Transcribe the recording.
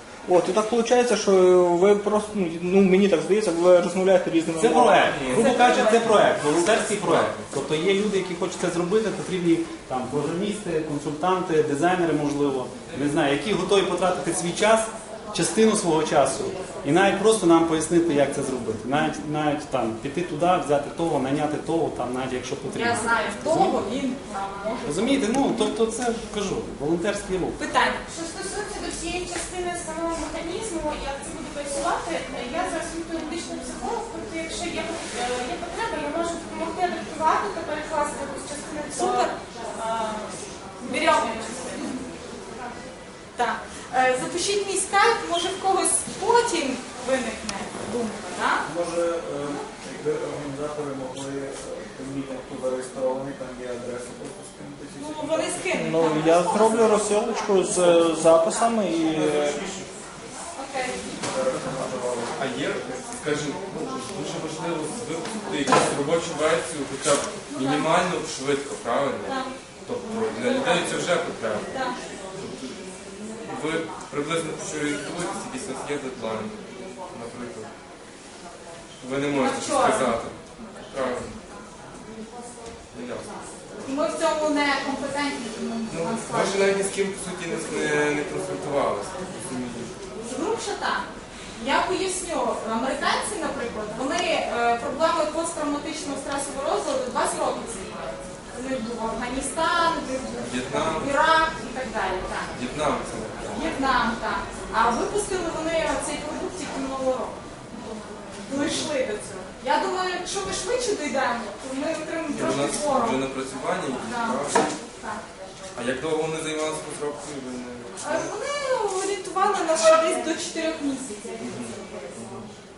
От, і так виходить, що ви просто, ну мені так здається, ви розмовляєте різними Це мовами. проект. Грубо кажучи, це проект, волонтерський проект. Тобто є люди, які хочуть це зробити, потрібні там програмісти, консультанти, дизайнери, можливо, не знаю, які готові потратити свій час, частину свого часу, і навіть просто нам пояснити, як це зробити. Навіть навіть там піти туди, взяти того, наняти того, там навіть якщо потрібно. Я знаю того, він там може. Розумієте, ну тобто це кажу, волонтерський рух. Питання. Що стосується до цієї частини самого механізму, як це буде працювати, я зараз юридичний психолог, тобто якщо є, е, є потреба, я можу допомогти адаптувати та перекласти якусь частину цього. Беремо. Так. Е, Запишіть мій скайп, може в когось потім виникне думка, так? Може, е, організатори могли е, помітити, хто зареєстрований, там є адреса просто скинути Ну, вони скинуть. Ну, там. я зроблю розсилочку з е, записами і Окей. А є, скажімо, ну, дуже важливо випустити якусь робочу версію, хоча б мінімально швидко, правильно? Так. Тобто для людей це вже потреба. Так. Ви приблизно що орієнтуєтесь, якийсь у вас є дедлайн. Ви не можете щось сказати. Правильно. Ну. Ми в цьому не компетентні, тому Ну, ви ж навіть ні з ким, по суті, не, не, не консультувалися. розумієте? Грубше так. Я поясню, американці, наприклад, вони е, проблеми посттравматичного стресового розладу 20 років займаються. Них був Афганістан, був В'єтнам. Ірак і так далі. Так. В'єтнам це. В'єтнам, так. А випустили вони цей продукт тільки минулого року. Дійшли до цього. Я думаю, якщо ми швидше дійдемо, то ми отримаємо У трошки нас вже форум. напрацювання, Так. Так. А як довго вони займалися розробкою, ви не... Е, Вони орієнтували нас ще десь до 4 місяців.